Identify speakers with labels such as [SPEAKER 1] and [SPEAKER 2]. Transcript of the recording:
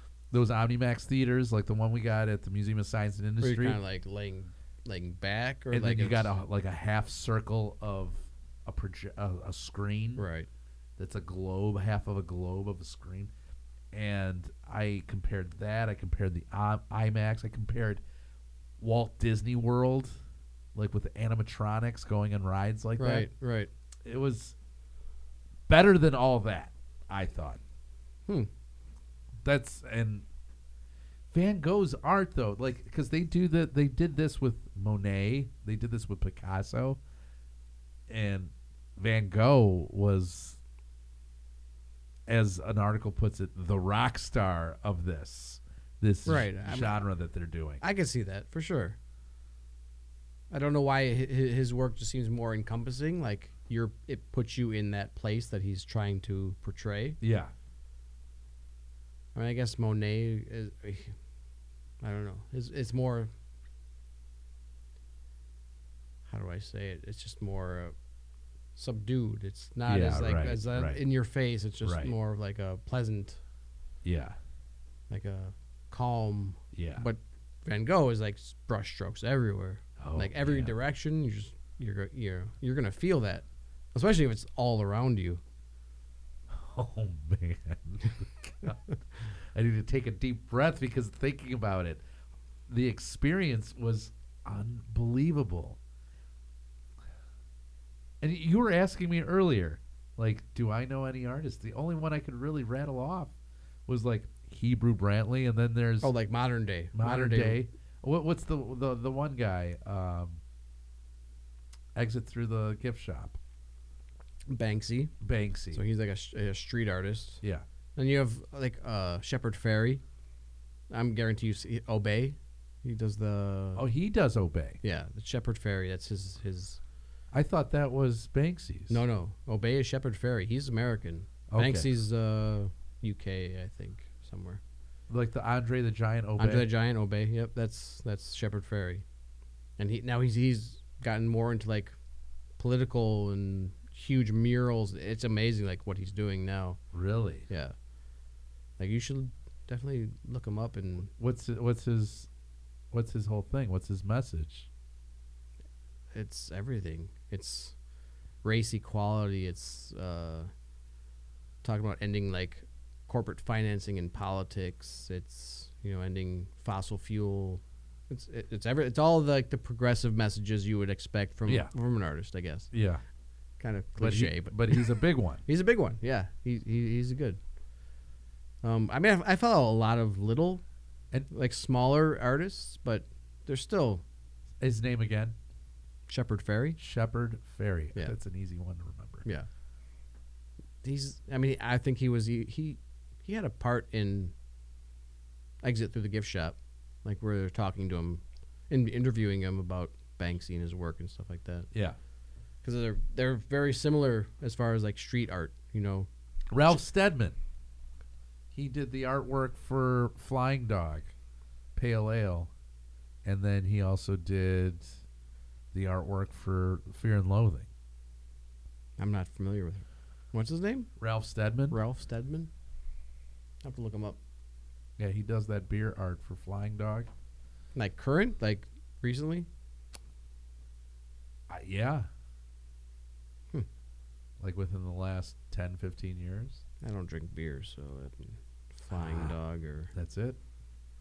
[SPEAKER 1] those OmniMax theaters, like the one we got at the Museum of Science and
[SPEAKER 2] Where you're
[SPEAKER 1] Industry,
[SPEAKER 2] kind of like laying, laying back, or
[SPEAKER 1] and
[SPEAKER 2] like
[SPEAKER 1] then you
[SPEAKER 2] it's-
[SPEAKER 1] got a, like a half circle of a, proje- a a screen
[SPEAKER 2] right.
[SPEAKER 1] that's a globe, half of a globe of a screen. And I compared that. I compared the I- IMAX. I compared Walt Disney World, like with the animatronics going on rides like that
[SPEAKER 2] right, right.
[SPEAKER 1] it was better than all that. I thought.
[SPEAKER 2] Hmm.
[SPEAKER 1] That's and Van Gogh's art though, like because they do the they did this with Monet, they did this with Picasso, and Van Gogh was, as an article puts it, the rock star of this this
[SPEAKER 2] Right,
[SPEAKER 1] sh-
[SPEAKER 2] I'm-
[SPEAKER 1] genre that they're doing.
[SPEAKER 2] I can see that for sure. I don't know why hi- hi- his work just seems more encompassing. Like you're, it puts you in that place that he's trying to portray.
[SPEAKER 1] yeah,
[SPEAKER 2] I mean, I guess Monet is. I don't know. It's, it's more. How do I say it? It's just more uh, subdued. It's not
[SPEAKER 1] Yeah,
[SPEAKER 2] as like
[SPEAKER 1] right,
[SPEAKER 2] as uh,
[SPEAKER 1] right.
[SPEAKER 2] in your face. It's just
[SPEAKER 1] Right.
[SPEAKER 2] more of like a pleasant,
[SPEAKER 1] yeah,
[SPEAKER 2] like a calm.
[SPEAKER 1] yeah.
[SPEAKER 2] But Van Gogh is like s- brush strokes everywhere.
[SPEAKER 1] Oh,
[SPEAKER 2] like every
[SPEAKER 1] yeah.
[SPEAKER 2] direction, you just you're go- you're you're gonna feel that, especially if it's all around you.
[SPEAKER 1] Oh man, God. I need to take a deep breath because thinking about it, the experience was unbelievable. And y- you were asking me earlier, like, do I know any artists? The only one I could really rattle off was like Hebrew Brantley, and then there's
[SPEAKER 2] Oh, like modern day,
[SPEAKER 1] modern, day. What, what's the the the one guy? Um, exit through the gift shop.
[SPEAKER 2] Banksy.
[SPEAKER 1] Banksy.
[SPEAKER 2] So he's like a, sh- a street artist.
[SPEAKER 1] yeah.
[SPEAKER 2] And you have like uh Shepherd Ferry. I'm guarantee you see Obey. He does the
[SPEAKER 1] Oh, he does obey.
[SPEAKER 2] yeah the Shepherd Ferry. That's his his.
[SPEAKER 1] I thought that was Banksy's.
[SPEAKER 2] No, no. Obey is Shepherd Ferry. He's American.
[SPEAKER 1] Okay.
[SPEAKER 2] Banksy's uh, UK, I think, somewhere.
[SPEAKER 1] like the Andre the Giant obey.
[SPEAKER 2] Andre the Giant, Obey. Yep, that's that's Shepherd Ferry. And he now he's he's gotten more into like political and huge murals. It's amazing like what he's doing now.
[SPEAKER 1] really?
[SPEAKER 2] Yeah. Like you should definitely look him up and
[SPEAKER 1] What's hi- what's his what's his whole thing? What's his message?
[SPEAKER 2] it's everything. It's race equality. It's uh, talking about ending like corporate financing and politics. It's you know ending fossil fuel. It's it, it's every it's all the, like the progressive messages you would expect from
[SPEAKER 1] Yeah.
[SPEAKER 2] from an artist, I guess.
[SPEAKER 1] Yeah,
[SPEAKER 2] Kind of
[SPEAKER 1] but he-
[SPEAKER 2] cliche, but,
[SPEAKER 1] but he's a big one.
[SPEAKER 2] he's a big one. Yeah, he, he he's good. Um, I mean, I, I follow a lot of little
[SPEAKER 1] And-
[SPEAKER 2] like smaller artists, but they're still
[SPEAKER 1] His name again?
[SPEAKER 2] Shepherd Ferry.
[SPEAKER 1] Shepherd Ferry.
[SPEAKER 2] Yeah.
[SPEAKER 1] That's an easy one to remember.
[SPEAKER 2] Yeah. He's. I mean, I think he was. He he, he had a part in. Exit through the gift shop, like where they're talking to him, and interviewing him about Banksy and his work and stuff like that.
[SPEAKER 1] Yeah.
[SPEAKER 2] Because they're they're very similar as far as like street art. You know.
[SPEAKER 1] Ralph Steadman. He did the artwork for Flying Dog, Pale Ale, and then he also did the artwork for Fear and Loathing.
[SPEAKER 2] I'm not familiar with. Him. What's his name?
[SPEAKER 1] Ralph Steadman.
[SPEAKER 2] Ralph Steadman. I have to look him up.
[SPEAKER 1] Yeah, he does that beer art for Flying Dog.
[SPEAKER 2] Like current, like recently.
[SPEAKER 1] Uh, yeah.
[SPEAKER 2] Hmm.
[SPEAKER 1] Like within the last 10, 15 years.
[SPEAKER 2] I don't drink beer, so I mean, Flying
[SPEAKER 1] Ah.
[SPEAKER 2] Dog or
[SPEAKER 1] That's it.